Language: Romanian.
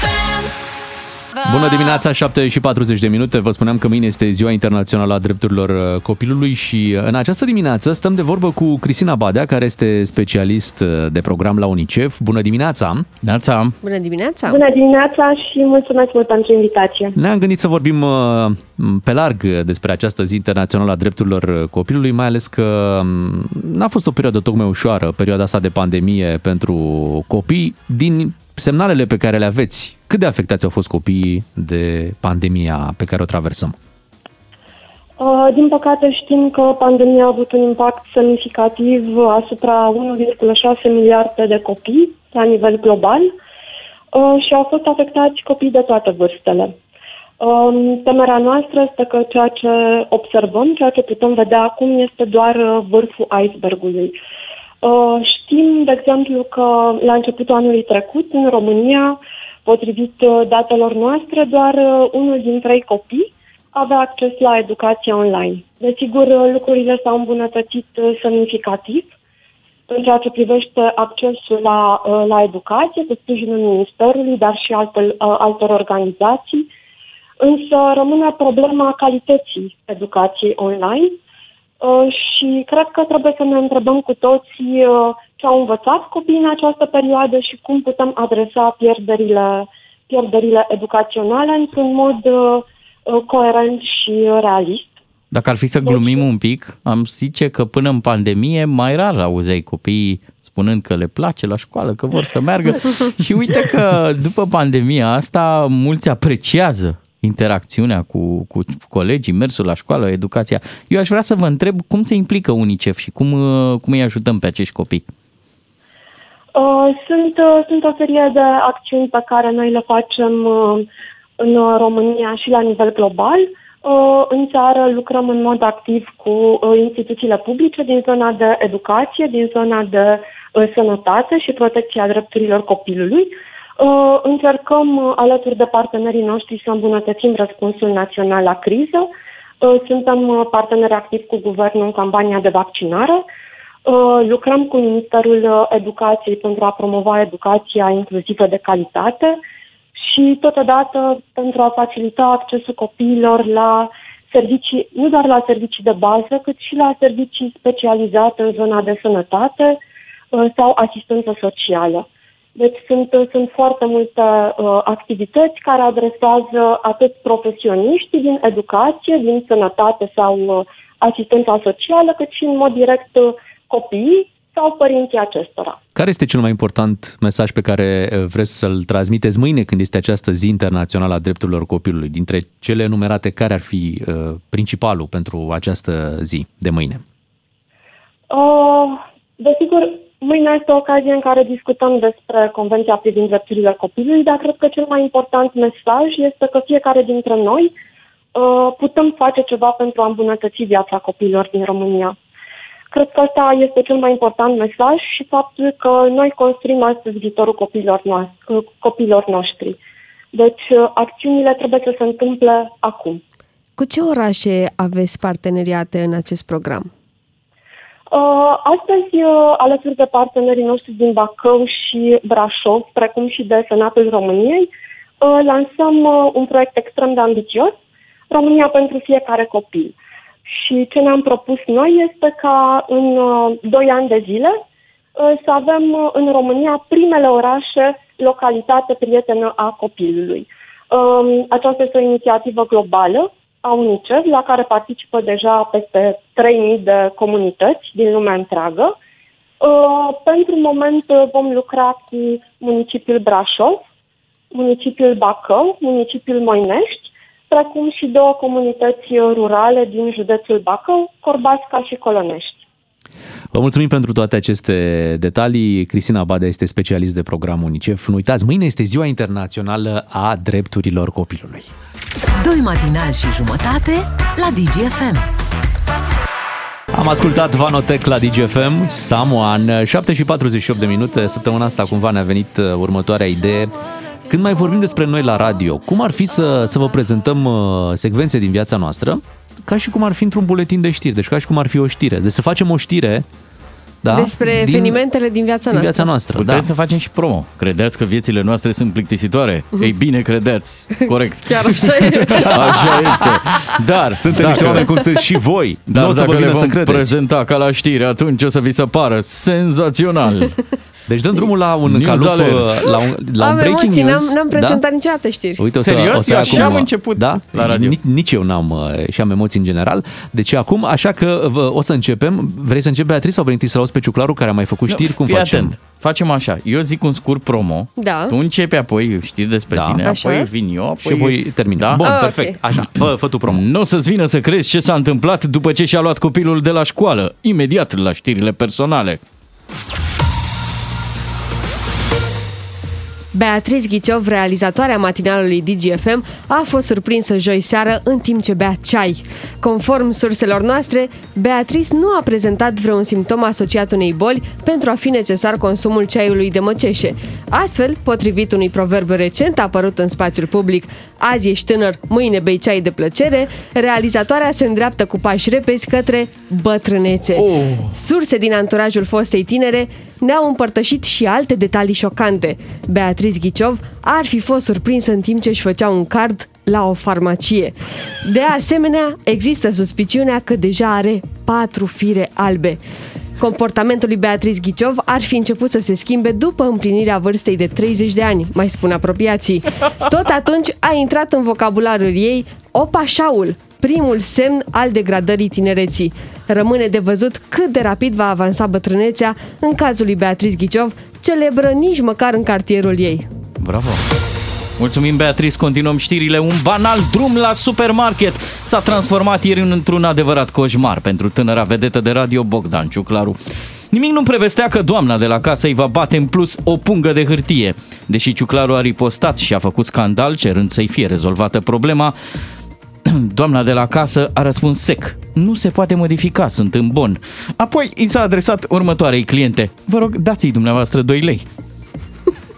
Bună dimineața, 7 și 40 de minute. Vă spuneam că mâine este Ziua Internațională a Drepturilor uh, Copilului și uh, în această dimineață stăm de vorbă cu Cristina Badea, care este specialist uh, de program la UNICEF. Bună dimineața! Neața! Bună dimineața! Bună dimineța și mulțumesc mult pentru invitație. Ne-am gândit să vorbim uh, pe larg despre această zi internațională a drepturilor copilului, mai ales că um, n-a fost o perioadă tocmai ușoară, perioada asta de pandemie pentru copii. Din semnalele pe care le aveți, cât de afectați au fost copiii de pandemia pe care o traversăm? Uh, Din păcate știm că pandemia a avut un impact semnificativ asupra 1,6 miliarde de copii la nivel global uh, și au fost afectați copii de toate vârstele. Um, Temerea noastră este că ceea ce observăm, ceea ce putem vedea acum este doar uh, vârful icebergului. Uh, Știm, de exemplu, că la începutul anului trecut, în România, potrivit uh, datelor noastre, doar uh, unul din trei copii avea acces la educația online. Desigur, uh, lucrurile s-au îmbunătățit uh, semnificativ în ceea ce privește accesul la, uh, la educație, cu sprijinul Ministerului, dar și altor, uh, altor organizații. Însă rămâne problema calității educației online uh, și cred că trebuie să ne întrebăm cu toții uh, ce au învățat copiii în această perioadă și cum putem adresa pierderile, pierderile educaționale într-un mod uh, uh, coerent și uh, realist. Dacă ar fi să glumim un pic, am zice că până în pandemie mai rar auzeai copiii spunând că le place la școală, că vor să meargă. Și uite că după pandemia asta mulți apreciază interacțiunea cu, cu colegii, mersul la școală, educația. Eu aș vrea să vă întreb cum se implică UNICEF și cum, uh, cum îi ajutăm pe acești copii. Uh, Sunt, uh, sunt o serie de acțiuni pe care noi le facem uh, în uh, România și la nivel global. Uh, În țară lucrăm în mod activ cu uh, instituțiile publice din zona de educație, din zona de uh, sănătate și protecția drepturilor copilului. Uh, Încercăm uh, alături de partenerii noștri să îmbunătățim răspunsul național la criză. Uh, Suntem uh, parteneri activi cu guvernul în campania de vaccinare. Uh, Lucrăm cu Ministerul uh, Educației pentru a promova educația inclusivă de calitate și totodată pentru a facilita accesul copiilor la servicii, nu doar la servicii de bază, cât și la servicii specializate în zona de sănătate uh, sau asistență socială. Deci sunt, uh, sunt foarte multe uh, activități care adresează atât profesioniștii din educație, din sănătate sau uh, asistența socială, cât și în mod direct uh, copiii sau părinții acestora. Care este cel mai important mesaj pe care uh, vreți să-l transmiteți mâine când este această zi internațională a drepturilor copilului? Dintre cele enumerate, care ar fi uh, principalul pentru această zi de mâine? Uh, desigur, mâine este o ocazie în care discutăm despre Convenția privind drepturile copilului, dar cred că cel mai important mesaj este că fiecare dintre noi uh, putem face ceva pentru a îmbunătăți viața copiilor din România. Cred că ăsta este cel mai important mesaj și faptul că noi construim astăzi viitorul copiilor, noastre, copiilor noștri. Deci uh, acțiunile trebuie să se întâmple acum. Cu ce orașe aveți parteneriate în acest program? Uh, Astăzi, uh, alături de partenerii noștri din Bacău și Brașov, precum și de Senatul României, uh, lansăm uh, un proiect extrem de ambițios, România pentru fiecare copil. Și ce ne-am propus noi este ca în uh, 2 ani de zile uh, să avem uh, în România primele orașe localitate prietenă a copilului. Um, Aceasta este o inițiativă globală a UNICEF, la care participă deja peste 3.000 de comunități din lumea întreagă. Uh, Pentru moment uh, vom lucra cu municipiul Brașov, municipiul Bacău, municipiul Moinești, precum și două comunități uh, rurale din județul Bacău, Corbasca și Colonești. Vă mulțumim pentru toate aceste detalii. Cristina Badea este specialist de program UNICEF. Nu uitați, mâine este Ziua Internațională a Drepturilor Copilului. Doi matinali și jumătate la DGFM. Am ascultat Vanotec la DGFM, Someone, 7 și 48 de minute. Săptămâna asta cumva ne-a venit uh, următoarea idee. Când mai vorbim despre noi la radio, cum ar fi să, să vă prezentăm uh, secvențe din viața noastră, ca și cum ar fi într-un buletin de știri, deci ca și cum ar fi o știre. Deci să facem o știre da, Despre din, evenimentele din viața din noastră. viața noastră. Putem da. să facem și promo. Credeți că viețile noastre sunt plictisitoare? Ei bine, credeți. Corect. Chiar așa e. Așa este. Dar Suntem niște oameni cum sunteți și voi. Dar Nu o să dacă vă le vină să vom credeți. prezenta ca la știri, atunci o să vi se pară senzațional. Deci dăm drumul la un News calup, alert. la un, la un Am breaking emoții, news. n-am, n-am da? prezentat niciodată știri. Uite, o să, Serios? o să Eu acum, așa am început da? la radio. Nici, nici eu n-am uh, și am emoții în general. Deci acum, așa că vă, o să începem. Vrei să începi, Beatrice, sau vrei întâi să auzi pe Ciuclaru care a mai făcut știri? Cum Fii facem? atent. Facem așa. Eu zic un scurt promo. Da. Tu începi apoi știri despre Da. tine, Așa. apoi vin eu, apoi... Și voi termina. Da? Bun, Ah, perfect. ok. Așa, fă, fă tu promo. Nu o să-ți vină să crezi ce s-a întâmplat după ce și-a luat copilul de la școală. Imediat la știrile personale. Beatrice Ghiciov, realizatoarea matinalului DGFM, a fost surprinsă joi seară în timp ce bea ceai. Conform surselor noastre, Beatrice nu a prezentat vreun simptom asociat unei boli pentru a fi necesar consumul ceaiului de măceșe. Astfel, potrivit unui proverb recent apărut în spațiul public, azi ești tânăr, mâine bei ceai de plăcere, realizatoarea se îndreaptă cu pași repezi către bătrânețe. Oh. Surse din anturajul fostei tinere ne-au împărtășit și alte detalii șocante. Beatrice Ghiciov ar fi fost surprinsă în timp ce își făcea un card la o farmacie. De asemenea, există suspiciunea că deja are patru fire albe. Comportamentul lui Beatrice Ghiciov ar fi început să se schimbe după împlinirea vârstei de 30 de ani, mai spun apropiații. Tot atunci a intrat în vocabularul ei opașaul, primul semn al degradării tinereții. Rămâne de văzut cât de rapid va avansa bătrânețea în cazul lui Beatrice Ghiciov, celebră nici măcar în cartierul ei. Bravo! Mulțumim, Beatrice. Continuăm știrile. Un banal drum la supermarket s-a transformat ieri într-un adevărat coșmar pentru tânăra vedetă de radio Bogdan Ciuclaru. Nimic nu prevestea că doamna de la casă îi va bate în plus o pungă de hârtie. Deși Ciuclaru a ripostat și a făcut scandal cerând să-i fie rezolvată problema, doamna de la casă a răspuns sec. Nu se poate modifica, sunt în bon. Apoi i s-a adresat următoarei cliente. Vă rog, dați-i dumneavoastră 2 lei.